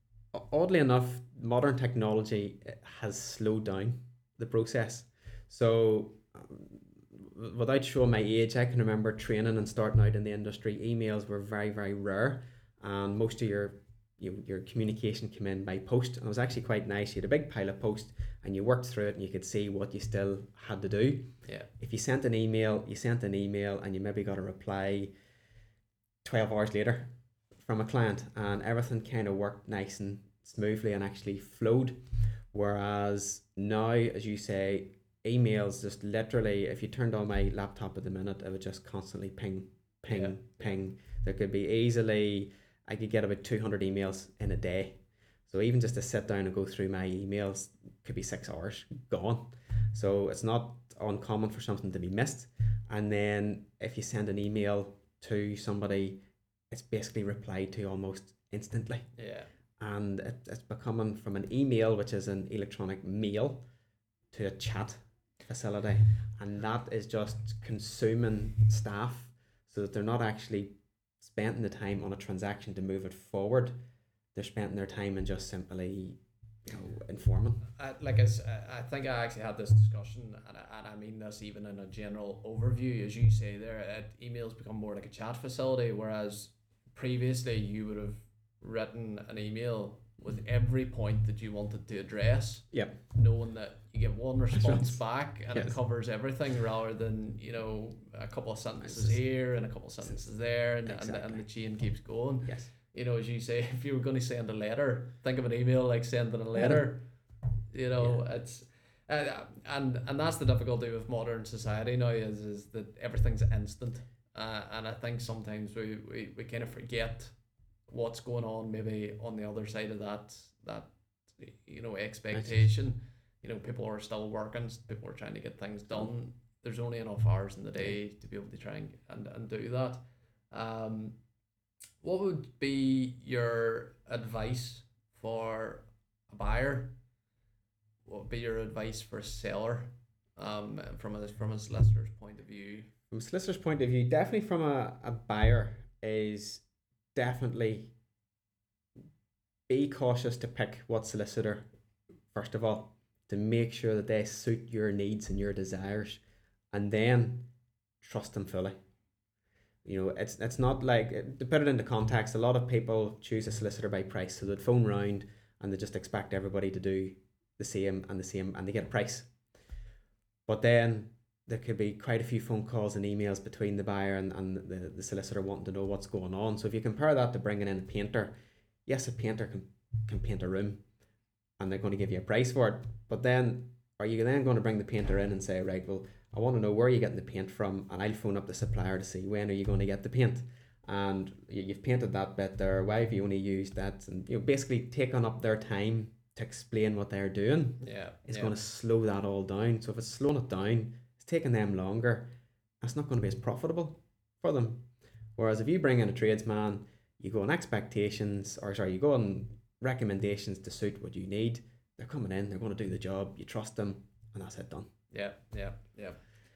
Oddly enough, modern technology eh, has slowed down the process. So, um, without showing my age, I can remember training and starting out in the industry. Emails were very, very rare, and most of your you, your communication came in by post. And it was actually quite nice. You had a big pile of post and you worked through it and you could see what you still had to do. Yeah. If you sent an email, you sent an email and you maybe got a reply 12 hours later from a client and everything kind of worked nice and smoothly and actually flowed. Whereas now, as you say, emails just literally, if you turned on my laptop at the minute, it would just constantly ping, ping, Yeah. ping. There could be easily, I could get about 200 emails in a day. So even just to sit down and go through my emails could be six hours gone. So it's not uncommon for something to be missed. And then if you send an email to somebody, it's basically replied to almost instantly. Yeah. And it, it's becoming from an email, which is an electronic mail, to a chat facility. And that is just consuming staff so that they're not actually spending the time on a transaction to move it forward. They're spending their time in just simply, you know, informing. I, like i think I actually had this discussion, and I, and I mean this even in a general overview, as you say there. Uh, emails become more like a chat facility, whereas previously you would have written an email with every point that you wanted to address, Yep. knowing that you get one response back and it covers everything, rather than you know a couple of sentences here and a couple of sentences there, and, and, Exactly. and the chain keeps going Yes. you know, as you say, if you were going to send a letter, think of an email like sending a letter. You know, it's uh, and and that's the difficulty with modern society now is is that everything's instant, uh, and I think sometimes we, we, we kind of forget what's going on maybe on the other side of that that you know expectation. You know, people are still working, people are trying to get things done. There's only enough hours in the day to be able to try and and, and do that. Um, what would be your advice for a buyer? What would be your advice for a seller? Um, from a from a solicitor's point of view. From a solicitor's point of view, definitely from a, a buyer is definitely be cautious to pick what solicitor, first of all, to make sure that they suit your needs and your desires, and then trust them fully. You know, it's it's not like to put it into context. A lot of people choose a solicitor by price, so they'd phone round and they just expect everybody to do the same and the same, and they get a price. But then there could be quite a few phone calls and emails between the buyer and, and the, the solicitor wanting to know what's going on. So if you compare that to bringing in a painter, yes, a painter can, can paint a room and they're going to give you a price for it. But then are you then going to bring the painter in and say, right, well, I want to know where you're you getting the paint from and I'll phone up the supplier to see when are you going to get the paint. And you- you've painted that bit there. Why have you only used that? And you know, basically taking up their time to explain what they're doing Yeah, it's yeah. going to slow that all down. So if it's slowing it down, taking them longer. It's not going to be as profitable for them. Whereas if you bring in a tradesman, you go on expectations, or sorry, you go on recommendations to suit what you need. They're coming in, they're going to do the job. You trust them, and that's it done. yeah, yeah, yeah.